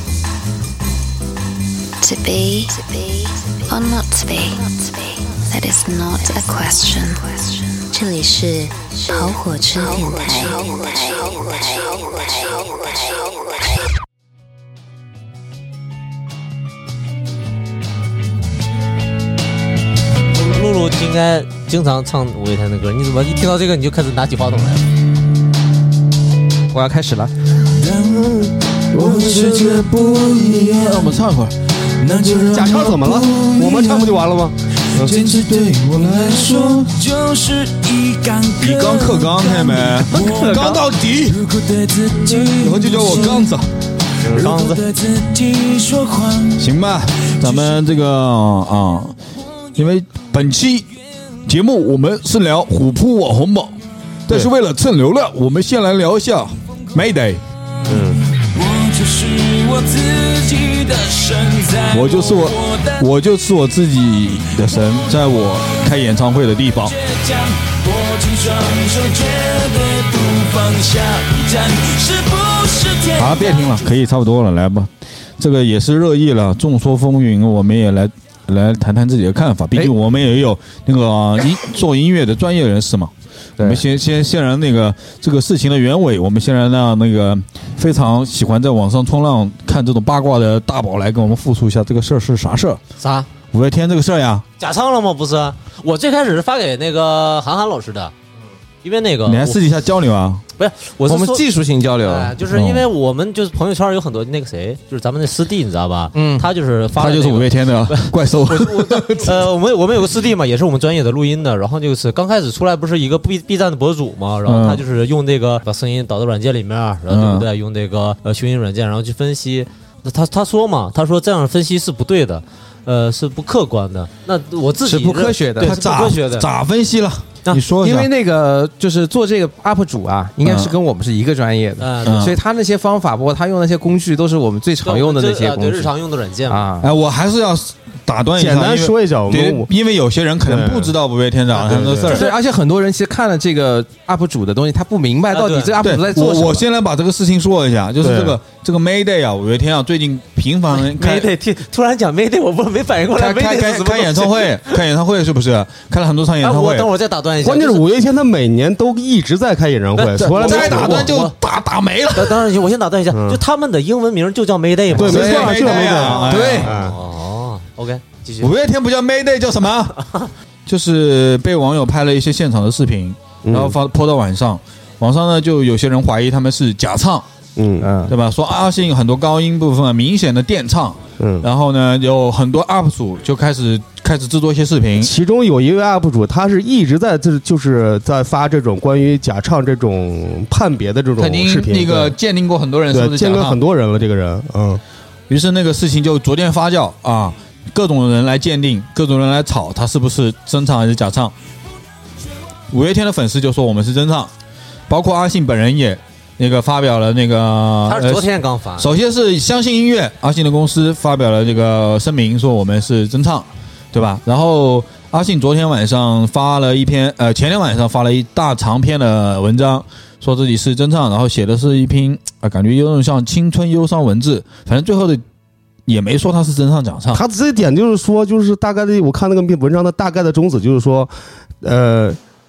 To be, to be, or not to be, that is not a question. 这里是跑火车电台。露露应该经常唱五月天的歌，你怎么一听到这个你就开始拿起话筒来了？我要开始了。我们世界不一样。让我们唱一会儿。那就让假唱怎么了？我们唱不就完了吗？坚持对我来说就是一杆比刚克刚，看见没？刚到底，如果对自己以后就叫我刚子，如果对自己说谎，行吧？咱们这个啊、因为本期节目我们是聊虎扑网红榜，但是为了蹭流量，我们先来聊一下 Mayday，我就是我自己的神，在我就是我，我就是我自己的神，在我开演唱会的地方，倔强，握紧双手，绝对不放下。一站是不是天？啊，别听了，可以差不多了，来吧。这个也是热议了，众说风云，我们也来来谈谈自己的看法。毕哎竟我们也有那个呃音、做音乐的专业人士嘛。我们先先先然那个这个事情的原委，我们先然让那个非常喜欢在网上冲浪看这种八卦的大宝来给我们复述一下这个事儿是啥事儿。啥？五月天这个事儿呀，假唱了吗？不是，我最开始是发给那个韩寒老师的，因为那个你还私底下交流啊？我不是我是我们说技术性交流，哎就是因为哦我们就是朋友圈有很多那个谁，就是咱们的师弟，你知道吧？嗯他就是发他的那就个是五月天的怪兽。呃，我们我们有个师弟嘛，也是我们专业的录音的，然后就是刚开始出来不是一个 B B 站的博主嘛，然后他嗯就是用这个把声音导到软件里面，啊然后对不对？用这个呃修音软件，然后去分析。那他他说嘛，他说这样分析是不对的，呃，是不客观的。那我自己是不科学的对，他是不 咋科学的。咋分析了？啊你说一因下为那个就是做这个 UP 主啊，应该是跟我们是一个专业的，呃，嗯所以他那些方法，包括他用那些工具，都是我们最常用的那些呃工对日具常用的软件嘛。啊。哎，我还是要打断一下，简单因为说一下我们对我，因为有些人可能不知道五月天长什么事对，儿。而且很多人其实看了这个 UP 主的东西，他不明白到底啊对这个 UP 对主在，做什我么。我先来把这个事情说一下，就是这个这个 Mayday 啊，五月天啊，最近频繁开没得听，突然讲没得，我不没啊反应过来，开没开得开开演唱。会，开演唱会是不是？开了很多场演哎，唱我会等，会儿再打断一下。 关键是就五月天他每年都一直在开演唱哎会，这从来没再停打过断就打打没了。当当然，我先打断一下，就他们的英文名就叫 Mayday 嘛。对，没错，对就没没错，错对哎哦，OK，继续。五月天不叫 Mayday 叫什么？就是被网友拍了一些现场的视频，然后发泼到网上，网上呢就有些人怀疑他们是假唱，嗯嗯对吧？说阿信很多高音部分啊明显的电唱，嗯。然后呢，有很多 UP 主就开始开始制作一些视频，其中有一位 UP 主，他是一直在就是就是在发这种关于假唱这种判别的这他已种视经频，那个鉴定过很多人是对不对是见假过很唱，啊多人了，这个人，嗯，于是那个事情就逐渐发酵啊，各种人来鉴定，各种人来吵他是不是真唱还是假唱。五月天的粉丝就说我们是真唱，包括阿信本人也那个发表了那个他是昨呃天刚发，首先是相信音乐，阿信的公司发表了这个声明，说我们是真唱，对吧？然后阿信昨天晚上发了一篇，呃，前天晚上发了一大长篇的文章，说自己是真唱，然后写的是一篇啊、感觉有种像青春忧伤文字，反正最后的也没说他是真唱假唱，他这点就是说，就是大概的，我看那个文章的大概的宗旨就是说，呃，